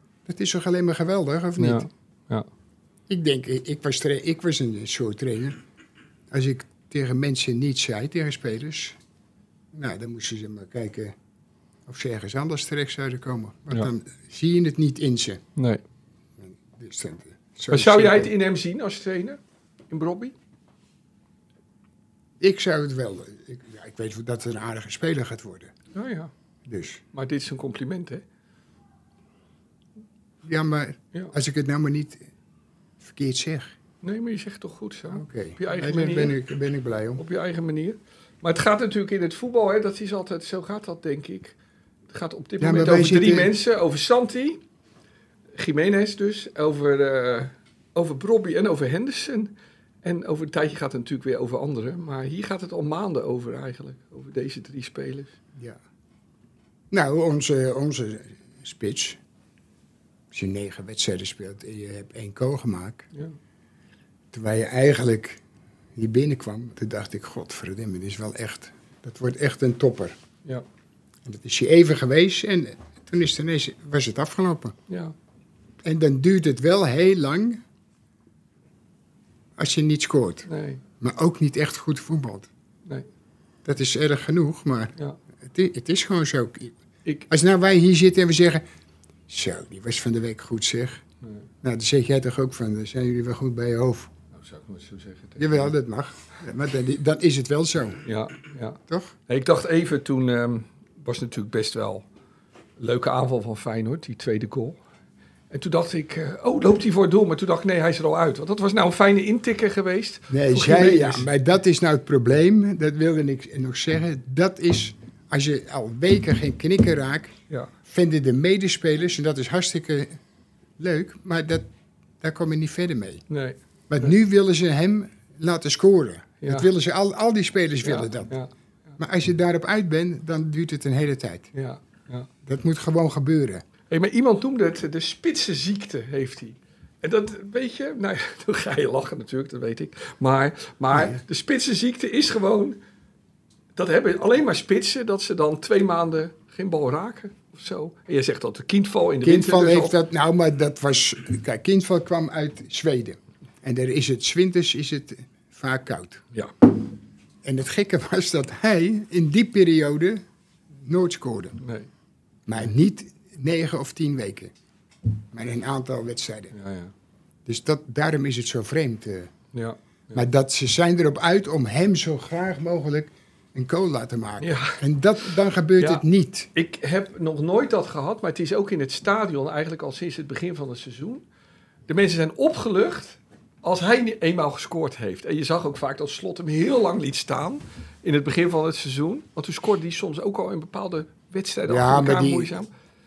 Dat is toch alleen maar geweldig, of niet? Ja. Ja. Ik denk, ik ik was, tra- ik was een soort trainer. Als ik tegen mensen niets zei, tegen spelers, nou, dan moesten ze maar kijken of ze ergens anders terecht zouden komen. Want Ja. dan zie je het niet in ze. Nee. Dus dan- zo Maar zou jij het simpel. in hem zien als trainer? In Bobby? Ik zou het wel. Ik, ja, ik weet dat het een aardige speler gaat worden. Nou ja. Dus. Maar dit is een compliment, hè? Ja, maar Ja. als ik het nou maar niet verkeerd zeg. Nee, maar je zegt toch goed zo. Oké. Op je eigen Daar ben, manier. ben ik, ben ik blij om. Op je eigen manier. Maar het gaat natuurlijk in het voetbal, hè? Dat is altijd, zo gaat dat, denk ik. Het gaat op dit Ja, moment maar wij over drie zitten- mensen. Over Santi, Jiménez dus, over, eh, over Bobby en over Henderson. En over een tijdje gaat het natuurlijk weer over anderen. Maar hier gaat het al maanden over eigenlijk, over deze drie spelers. Ja. Nou, onze, onze spits. Als je negen wedstrijden speelt en je hebt één kool gemaakt. Ja. Terwijl je eigenlijk hier binnenkwam, toen dacht ik, godverdomme, dit is wel echt. Dat wordt echt een topper. Ja, En dat is hier even geweest en toen is het ineens, was het afgelopen. ja. En dan duurt het wel heel lang als je niet scoort. nee, maar ook niet echt goed voetbalt. Nee. Dat is erg genoeg, maar ja. het i- het is, gewoon zo. Ik, Als nou wij hier zitten en we zeggen... Zo, die was van de week goed zeg. Nee. Nou, dan zeg jij toch ook van, dan zijn jullie wel goed bij je hoofd. nou zou ik nooit zo zeggen. tegen- Jawel, dat mag. Maar dan, dan is het wel zo, Ja, ja. toch? Nee, Ik dacht even, toen ehm, was natuurlijk best wel een leuke aanval van Feyenoord, die tweede goal. En toen dacht ik, eh, oh, loopt hij voor het doel? Maar toen dacht ik, nee, hij is er al uit. Want dat was nou een fijne intikker geweest. Nee, voor zij, Jiménez. ja, maar dat is nou het probleem. Dat wilde ik nog zeggen. Dat is, als je al weken geen knikken raakt... Ja, vinden de medespelers, en dat is hartstikke leuk... maar dat, daar kom je niet verder mee. nee, Maar nu willen ze hem laten scoren. Ja. Dat willen ze, al, al die spelers Ja, willen dat. Ja, Maar als je daarop uit bent, dan duurt het een hele tijd. ja, ja. Dat moet gewoon gebeuren. Hey, maar iemand noemde het, de spitsenziekte heeft hij. En dat weet je, nou, dan ga je lachen natuurlijk, dat weet ik. Maar, maar de spitsenziekte is gewoon, dat hebben alleen maar spitsen, dat ze dan twee maanden geen bal raken of zo. En je zegt dat de kindval in de Kindval winter. dus heeft dat, nou, maar dat was, kijk, Kindval kwam uit Zweden. En daar is het, 's winters is het vaak koud. Ja, En het gekke was dat hij in die periode nooit scoorde. nee. Maar niet negen of tien weken. Maar een aantal wedstrijden. Ja, ja. Dus dat, daarom is het zo vreemd. eh. Ja, Maar dat, ze zijn erop uit om hem zo graag mogelijk een cola te maken. Ja. En dat, dan gebeurt Ja. het niet. Ik heb nog nooit dat gehad, maar het is ook in het stadion eigenlijk al sinds het begin van het seizoen. De mensen zijn opgelucht als hij niet eenmaal gescoord heeft. En je zag ook vaak dat Slot hem heel lang liet staan in het begin van het seizoen. Want toen scoorde hij soms ook al in bepaalde wedstrijden Ja, achter elkaar maar die- moeizaam.